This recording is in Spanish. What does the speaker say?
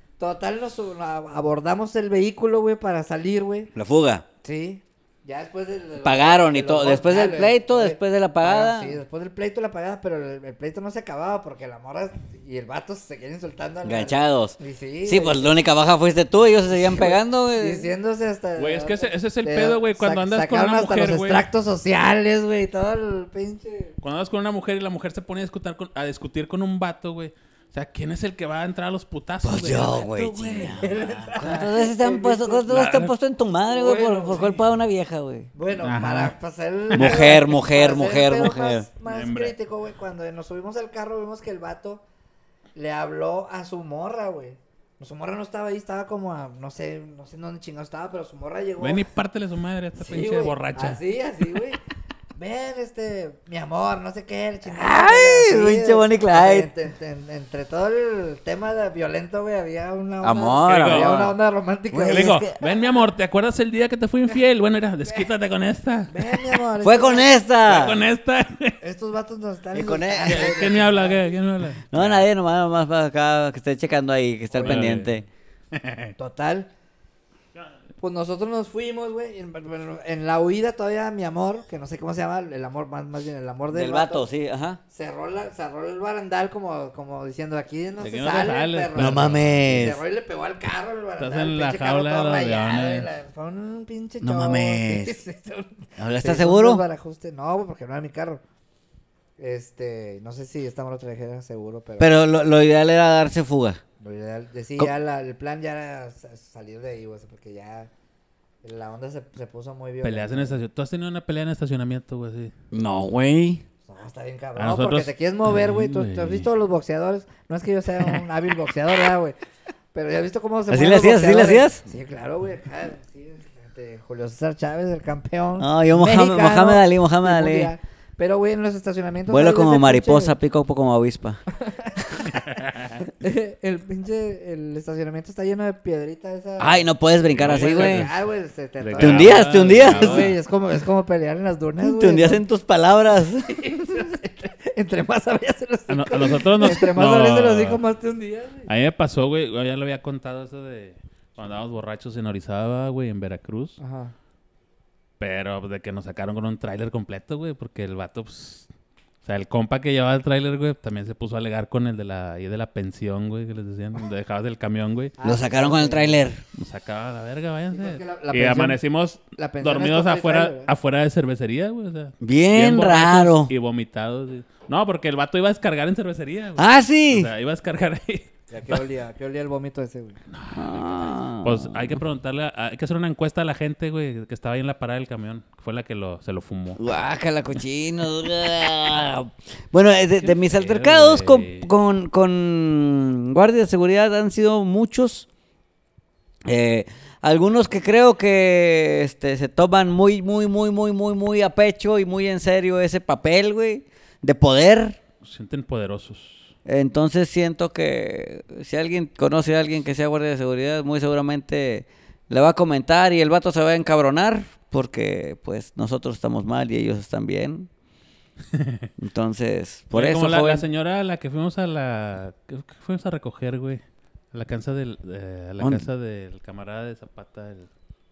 Total, nos sub- a- abordamos el vehículo, güey, para salir, güey. La fuga. Sí. Ya después del... del- Pagaron y del- todo. del- Después del del- pleito, del- después de la pagada. Sí, después del pleito la pagada, pero el, el pleito no se acababa porque la morra y el vato se quieren soltando. a la- Enganchados. Y sí, Sí, güey, pues la única baja fuiste tú, ellos se seguían pegando, güey. Diciéndose hasta... Güey, es que ese- ese es el de- pedo, güey, cuando sac- andas con sacaron una hasta mujer, los güey. extractos sociales, güey, todo el pinche... Cuando vas con una mujer y la mujer se pone a discutir con, a discutir con un vato, güey. O sea, ¿quién es el que va a entrar a los putazos, Pues güey? yo, Tú, güey. chingada. ¿Cuántas veces te El han puesto, mismo- cuántas veces te han Claro. puesto en tu madre, güey, por, Bueno, por culpa de una vieja, güey? Bueno, Ajá. para pasar el... Mujer, mujer, para hacer el mujer, pedo mujer. Más, más Hombre. crítico, güey, cuando nos subimos al carro vimos que el vato le habló a su morra, güey. Su morra no estaba ahí, estaba como a... No sé, no sé dónde chingado estaba, pero su morra llegó... Ven y pártele su madre a esta Sí, pinche güey, borracha. Así, así, güey. Ven, este, mi amor, no sé qué, el chingado. Ay, Así, pinche Bonnie de- Clyde. Entre, entre- entre todo el tema de violento, güey, había una onda. Amor, ¿Qué digo? Había amor. una onda romántica. Güey, Le güey, digo, es que- ven mi amor, ¿te acuerdas el día que te fui infiel? Bueno, mira, desquítate con esta. Ven, mi amor. Pues Fue estos- con esta. Con esta. Estos vatos nos están. Y con él. insultando, güey. ¿Quién me habla? ¿Qué? ¿Quién me habla? No, nadie, nomás, nomás para acá, que esté checando ahí, que esté al Órale. pendiente. Total. Pues nosotros nos fuimos, güey. y En, bueno, en la huida todavía, mi amor, que no sé cómo se llama, el amor, más, más bien el amor del, Pues Del vato, sí, ajá. Cerró, la, cerró el barandal como, como diciendo, aquí no De se que no te sale, sales, perro. No No mames. Cerró y le pegó al carro el barandal. en el la pinche carro jaula todo de los rayado, leones. y la- Fue un pinche No show, mames. sí, sí, sí, un- Ahora, ¿Estás sí, un seguro? desbarajuste. No, güey, porque no era mi carro. Este, no sé si esta morra trajera seguro, pero... Pero lo, lo ideal era darse fuga. Lo ideal, de- sí, Co- ya la- el plan ya era sa- salir de ahí, güey, porque ya la onda se, se puso muy bien. Peleas en estacionamiento. ¿Tú has tenido una pelea en estacionamiento, güey? Sí. No, güey. No, Pues, ah, está bien cabrón. A No, porque nosotros- te quieres mover, güey. Ay, ¿Tú, tú has güey. visto a los boxeadores. No es que yo sea un hábil boxeador, ¿verdad, güey? Pero ya has visto cómo se ¿Así mueven le los hacías? ¿Así le boxeadores? hacías? Sí, claro, güey. acá, sí, ante Julio César Chávez, el campeón. No, yo Mohamed- mexicano Mohamed Ali, Mohamed del Ali. mundial. Pero, güey, en los estacionamientos. Vuelo hay como ese mariposa, pico como avispa. pinche- el pinche. El estacionamiento está lleno de piedrita esa. Ay, no puedes brincar No, así, güey, güey. Ah, güey, se te De Te atoran. hundías, te hundías. Ah, Güey, es como, es como pelear en las dunas, güey. Te hundías en tus palabras. Entre más abrías el A, no- hocico. a nosotros nos... Entre más no. abrías el hocico, más te hundías, güey. A mí me pasó, güey. Ya lo había contado eso de cuando andábamos borrachos en Orizaba, güey, en Veracruz. Ajá. Pero pues, de que nos sacaron con un tráiler completo, güey, porque el vato, pues... O sea, el compa que llevaba el tráiler, güey, también se puso a alegar con el de la, ahí de la pensión, güey, que les decían, donde dejabas el camión, güey. Lo sacaron con el tráiler. Nos sacaba a la verga, Sí, váyanse. porque la- la y pensión- amanecimos la pensión es dormidos compra y afuera, tráiler, ¿eh? afuera de cervecería, güey. O sea, Bien borrachos raro. Y vomitados. y- No, porque el vato iba a descargar en cervecería, güey. Ah, O sí. sea, iba a descargar ahí. Ya, ¿Qué olía? ¿Qué olía el vómito ese, güey? Ah. Pues hay que preguntarle, a- hay que hacer una encuesta a la gente, güey, que estaba ahí en la parada del camión. que Fue la que lo, se lo fumó. Guácala, cochinos. Ah. bueno, eh, de, de mis feo, altercados con, güey. con, con guardias de seguridad han sido muchos. Eh, algunos que creo que este, se toman muy, muy, muy, muy, muy, muy a pecho y muy en serio ese papel, güey, de poder. Se sienten poderosos. Entonces siento que si alguien conoce a alguien que sea guardia de seguridad, muy seguramente le va a comentar y el vato se va a encabronar porque pues nosotros estamos mal y ellos están bien. Entonces, por Oye, eso Como la, joven, la señora a la que fuimos a la... ¿Qué qué fuimos a recoger, güey? A la casa del, eh, a la ¿Dónde? casa del camarada de Zapata, del,